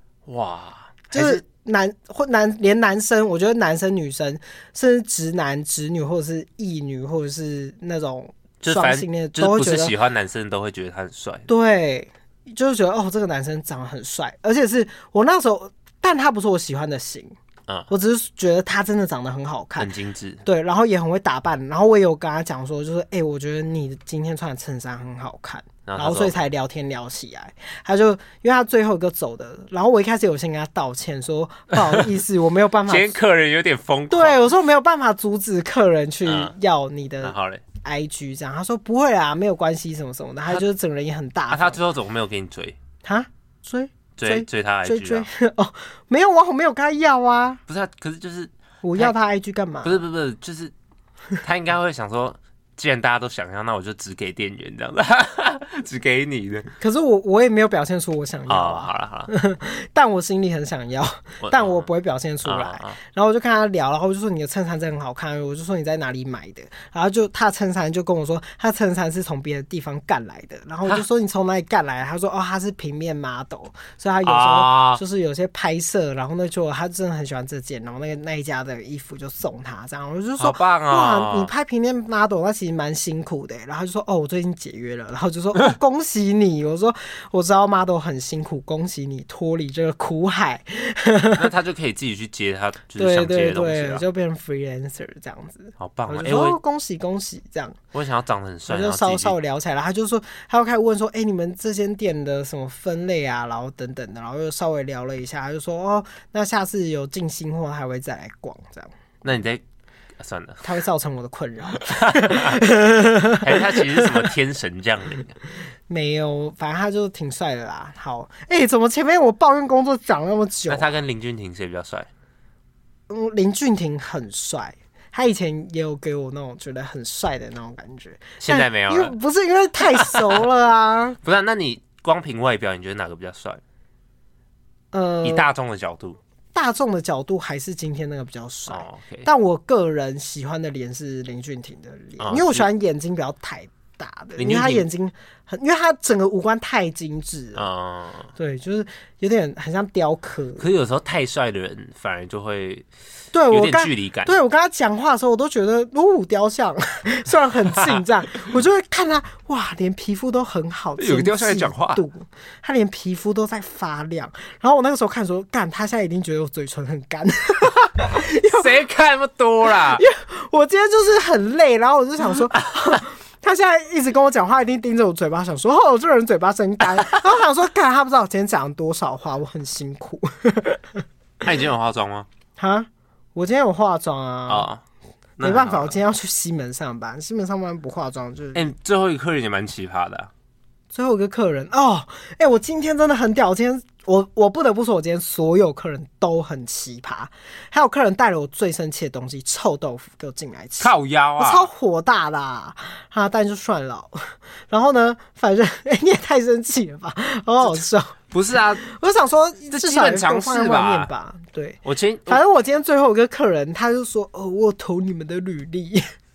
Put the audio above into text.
哇，就还是男或男连男生，我觉得男生女生，甚至直男直女或者是异女或者是那种就是双反性正恋就是都会不觉是得喜欢男生都会觉得他很帅。对，就是觉得哦，这个男生长得很帅，而且是我那时候，但他不是我喜欢的型，嗯我只是觉得他真的长得很好看很，精致，对，然后也很会打扮，然后我也有跟他讲说，就是哎、诶我觉得你今天穿的衬衫很好看，然然后他后所以说才聊天聊起来，他就因为他最后一个走的，然后我一开始有先跟他道歉说不好意思，我没有办法今。天客人有点疯狂。对，我说我没有办法阻止客人去嗯要你的然后嘞， IG 这样，他说不会啦，没有关系什么什么的，他就是整个人也很大啊，方。他最后怎么没有给你追啊，追追追他追 IG 追 啊？哦，没有啊，我没有跟他要啊，不是啊，可是就是我要他 IG 干嘛不？是不是不是， 就是他应该会想说，既然大家都想要，那我就只给店员这样子， 只给你的。可是我我也没有表现出我想要哦，啊，好了好 了，但我心里很想要，但我不会表现出啊来。啊然后我就跟他聊，然后我就说你的衬衫真的很好看，我就说你在哪里买的，然后就他的衬衫就跟我说他的衬衫是从别的地方干来的，然后啊我就说你从哪里干来的？他说哦他是平面 model，所以他有时啊候就是有些拍摄，然后呢就他真的很喜欢这件，然后那个那一家的衣服就送他这样，我就好说棒哇，你哦！拍平面 model 那其实蛮辛苦的欸，然后就说哦，我最近解约了，然后就说、 哦、恭喜你，我说我知道 model 很辛苦，恭喜你脱离这个苦海， 那他就可以自己去接他就是对想接对的东西对，了，就变成 freelancer 这样子。好棒我哦！就哎，说、哦我恭喜恭喜这样，我想要长得很帅，我然就后自稍己稍聊起来了。他就说，他又开始问说，哎、你们这间店的什么分类啊，然后等等的，然后又稍微聊了一下，他就说，哦，那下次有进新货还会再来逛，这样，那你再啊算了，他会造成我的困扰。 还是他其实是什么天神降临 啊？没有，反正他就挺帅的啦。好，哎、怎么前面我抱怨工作讲那么久那？他跟林俊廷谁比较帅？嗯，林俊廷很帅，他以前也有给我那种觉得很帅的那种感觉。现在没有因为了。不是因为太熟了啊。不是啊，那你光凭外表，你觉得哪个比较帅？呃以，大众的角度，大众的角度还是今天那个比较帅，哦，OK，但我个人喜欢的脸是林俊廷的脸，哦因为我喜欢眼睛比较太大的，林俊因为他廷眼睛很，因为他整个五官太精致了，嗯，对，就是有点很像雕刻。可是有时候太帅的人反而就会对有我点刚距离感。对我跟他讲话的时候，我都觉得如虎雕像， 虽然很近 这样，我就会看他哇，连皮肤都很好，有个雕像在讲话精致度他连皮肤都在发亮。然后我那个时候看的时候，干，他现在一定觉得我嘴唇很干。谁看那么多 啦？我今天就是很累，然后我就想 说。他现在一直跟我讲话，一定盯着我嘴巴，想说哦，这人嘴巴真干。然后我想说，干，他不知道我今天讲了多少话，我很辛苦。他已经有化妆 吗？哈，我今天有化妆啊，啊，那没办法，还好我。今天要去西门上班，西门上班不化妆就是哎，最后一个客人也蛮奇葩的啊，最后一个客人哦，哎、我今天真的很屌，我今天我我不得不说，我今天所有客人都很奇葩，还有客人带了我最生气的东西——臭豆腐给我进来吃。靠腰我超啊！火大啦、啊！ 但就算了。然后呢，反正、哎你也太生气了吧，好好笑。不是啊，我就想说，这至基少本有一常个放在识外面吧吧。对，我前反正我今天最后有一个客人，他就说：“哦，我有投你们的履历。